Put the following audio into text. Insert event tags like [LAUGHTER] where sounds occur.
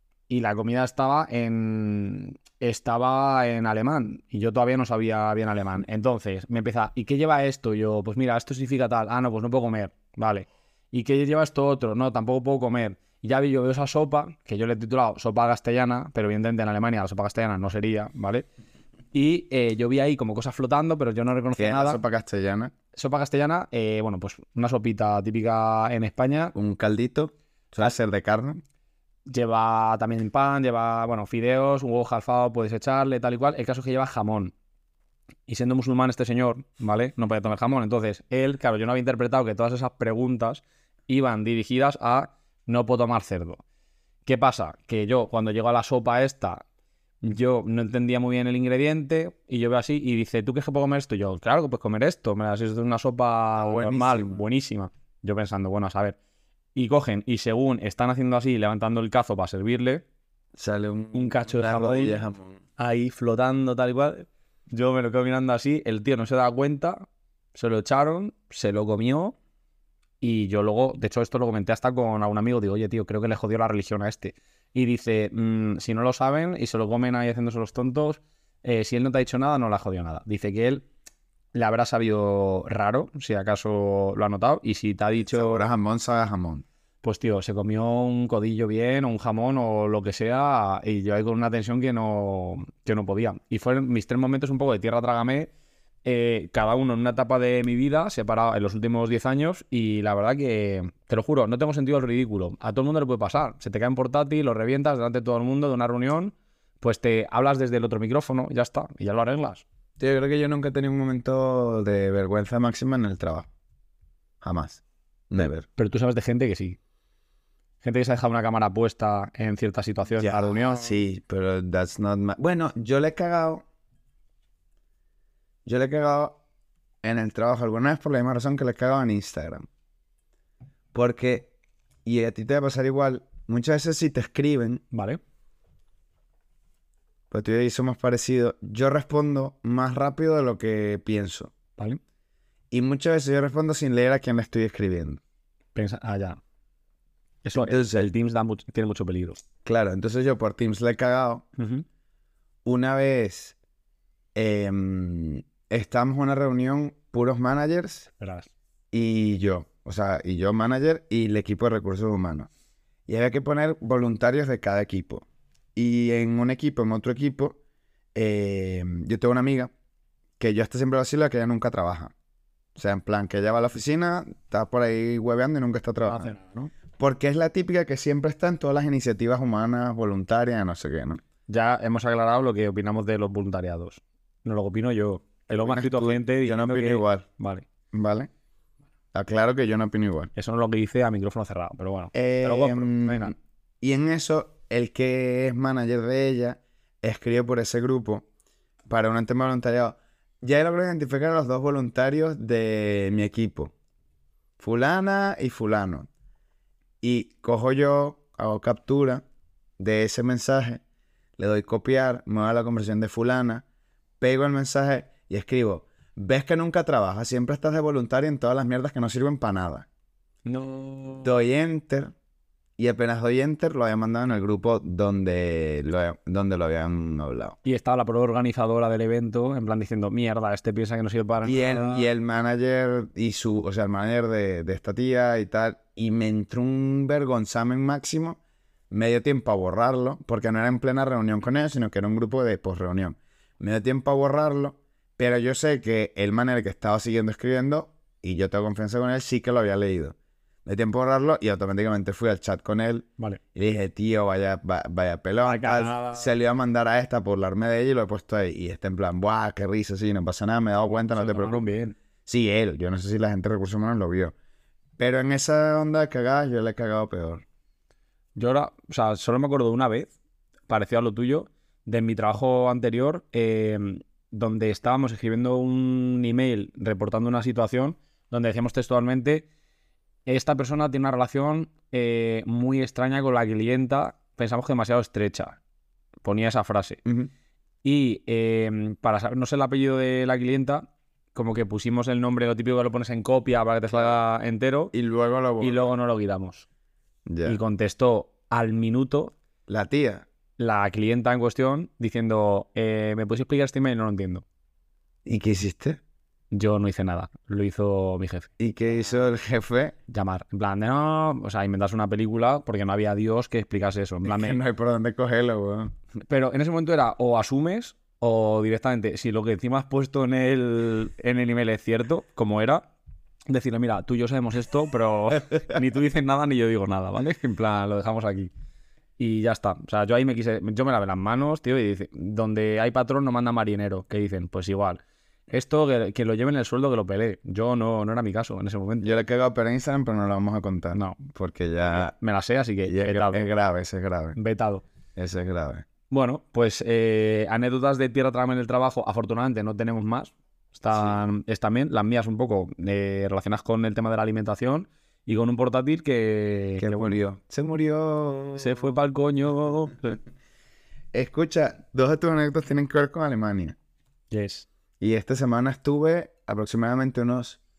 Y la comida estaba en, estaba en alemán. Y yo todavía no sabía bien alemán. Entonces me empieza, ¿y qué lleva esto? Y yo, pues mira, esto significa tal. Ah, no, pues no puedo comer. Vale. ¿Y qué lleva esto otro? No, tampoco puedo comer. Y ya vi, yo veo esa sopa, que yo le he titulado sopa castellana, pero evidentemente en Alemania la sopa castellana no sería, ¿vale? Y eh, yo vi ahí como cosas flotando, pero yo no ¿Qué reconocía es la nada. sopa castellana? Sopa castellana, eh, bueno, pues una sopita típica en España. Un caldito, suele ser de carne. Lleva también pan, lleva, bueno, fideos, un huevo jalfado puedes echarle, tal y cual. El caso es que lleva jamón. Y siendo musulmán este señor, ¿vale? No podía tomar jamón. Entonces, él, claro, yo no había interpretado que todas esas preguntas iban dirigidas a no puedo tomar cerdo. ¿Qué pasa? Que yo, cuando llego a la sopa esta, yo no entendía muy bien el ingrediente y yo veo así y dice, ¿tú qué es que puedo comer esto? Y yo, claro que puedes comer esto. Me das es una sopa normal, buenísima. buenísima. Yo pensando, bueno, a saber. Y cogen y según están haciendo así, levantando el cazo para servirle, Sale un, Un cacho de una jamón. rodilla de jamón. ahí flotando tal y cual. Yo me lo quedo mirando así, el tío no se da cuenta, se lo echaron, se lo comió y yo luego, de hecho esto lo comenté hasta con algún amigo, digo, oye tío, creo que le jodió la religión a este. Y dice, "Mm, si no lo saben y se lo comen ahí haciéndose los tontos, eh, si él no te ha dicho nada, no le ha jodido nada. Dice que él le habrá sabido raro, si acaso lo ha notado, y si te ha dicho... Sabor a jamón, sabe a jamón. Pues tío, se comió un codillo bien, o un jamón, o lo que sea, y yo ahí con una tensión que no, que no podía. Y fueron mis tres momentos un poco de tierra trágame, eh, cada uno en una etapa de mi vida, separada en los últimos 10 años, y la verdad que, te lo juro, no tengo sentido el ridículo. A todo el mundo le puede pasar. Se te cae un portátil, lo revientas delante de todo el mundo, de una reunión, pues te hablas desde el otro micrófono, ya está, y ya lo arreglas. Tío, yo creo que yo nunca he tenido un momento de vergüenza máxima en el trabajo. Jamás. Never. Pero tú sabes de gente que sí. Gente que se ha dejado una cámara puesta en ciertas situaciones, en la reunión. Sí, pero that's not my... Bueno, yo le he cagado... Yo le he cagado en el trabajo alguna vez por la misma razón que le he cagado en Instagram. Porque, y a ti te va a pasar igual, muchas veces si te escriben, ¿Vale? pues tú y yo somos parecidos, yo respondo más rápido de lo que pienso. ¿Vale? Y muchas veces yo respondo sin leer a quien le estoy escribiendo. Pensa, ah, ya. Eso, Entonces- el Teams da much- tiene mucho peligro. Claro, entonces yo por Teams le he cagado. Una vez em, estábamos en una reunión, puros managers Verás. y yo. O sea, y yo manager y el equipo de recursos humanos. Y había que poner voluntarios de cada equipo. Y en un equipo, en otro equipo, em, yo tengo una amiga que yo hasta siempre vacilo que ella nunca trabaja. O sea, en plan, que ella va a la oficina, está por ahí hueveando y nunca está No hace trabajando. nada, ¿no? Porque es la típica que siempre está en todas las iniciativas humanas, voluntarias, no sé qué, ¿no? Ya hemos aclarado lo que opinamos de los voluntariados. No lo opino yo. El hombre ha escrito al cliente Yo no diciendo opino que- igual, Vale. ¿vale? Aclaro que yo no opino igual. Eso no es lo que dice a micrófono cerrado, pero bueno. Eh, lo compro, venga. Y en eso, el que es manager de ella escribe por ese grupo para un tema voluntariado. Ya logré identificar a los dos voluntarios de mi equipo. Fulana y fulano. Y cojo yo, hago captura de ese mensaje, le doy copiar, me voy a la conversación de fulana, pego el mensaje y escribo. Ves que nunca trabajas, siempre estás de voluntario en todas las mierdas que no sirven para nada. No. Doy enter y apenas doy enter lo había mandado en el grupo donde lo, donde lo habían hablado. Y estaba la prueba organizadora del evento, en plan diciendo, mierda, este piensa que no sirve para Y el, nada". y el manager y su, o sea, el manager de, de esta tía y tal, y me entró un vergonzamen máximo, me dio tiempo a borrarlo, porque no era en plena reunión con ellos, sino que era un grupo de posreunión. Me dio tiempo a borrarlo, pero yo sé que el manager que estaba siguiendo escribiendo, y yo tengo confianza con él, sí que lo había leído. Me dio tiempo a borrarlo y automáticamente fui al chat con él Vale. Y dije, tío, vaya, va- vaya pelota. Vaya cagada. se le iba a mandar a esta por burlarme de ella y lo he puesto ahí. Y está en plan, ¡buah, qué risa! Sí, no pasa nada, me he dado cuenta, no Se te lo tomaron preocupes. bien. Sí, él. Yo no sé si la gente de recursos humanos lo vio. Pero en esa onda de cagadas yo le he cagado peor. Yo ahora, o sea, solo me acuerdo de una vez, parecido a lo tuyo, de mi trabajo anterior, eh, donde estábamos escribiendo un email reportando una situación, donde decíamos textualmente, esta persona tiene una relación eh, muy extraña con la clienta, pensamos que demasiado estrecha. Ponía esa frase. Y eh, para sabernos el apellido de la clienta, como que pusimos el nombre, lo típico que lo pones en copia para que te salga entero, Y luego lo y, borré. luego no lo guidamos. Ya. Y contestó al minuto La tía. la clienta en cuestión diciendo, eh, ¿me puedes explicar este email? No lo entiendo. ¿Y qué hiciste? Yo no hice nada, lo hizo mi jefe. ¿Y qué hizo el jefe? Llamar, en plan, de, no, o sea, inventarse una película porque no había Dios que explicase eso. En [LAUGHS] plan, Que me- no hay por dónde cogerlo, weón. Pero en ese momento era o asumes o directamente, si lo que encima has puesto en el, en el email es cierto, como era, decirle, mira, tú y yo sabemos esto, [LAUGHS] pero ni tú dices nada ni yo digo nada, ¿vale? [LAUGHS] En plan, lo dejamos aquí. Y ya está. O sea, yo ahí me quise, yo me lavé las manos, tío, y dice, donde hay patrón no manda marinero, que dicen, pues igual. Esto, que, que lo lleven el sueldo, que lo pelee. Yo no, no era mi caso en ese momento. Yo le he cagado peor en Instagram, pero no lo vamos a contar. No. Porque ya... Me la sé, así que Ah. ya es, vetado. es grave, ese es grave. vetado. Ese es grave. Bueno, pues eh, anécdotas de tierra trama en el trabajo, afortunadamente no tenemos más. Están, están bien, las mías un poco eh, relacionadas con el tema de la alimentación y con un portátil que, Que que murió. Se murió. se fue para el coño. Escucha, dos de tus anécdotas tienen que ver con Alemania. Yes. Y esta semana estuve aproximadamente unos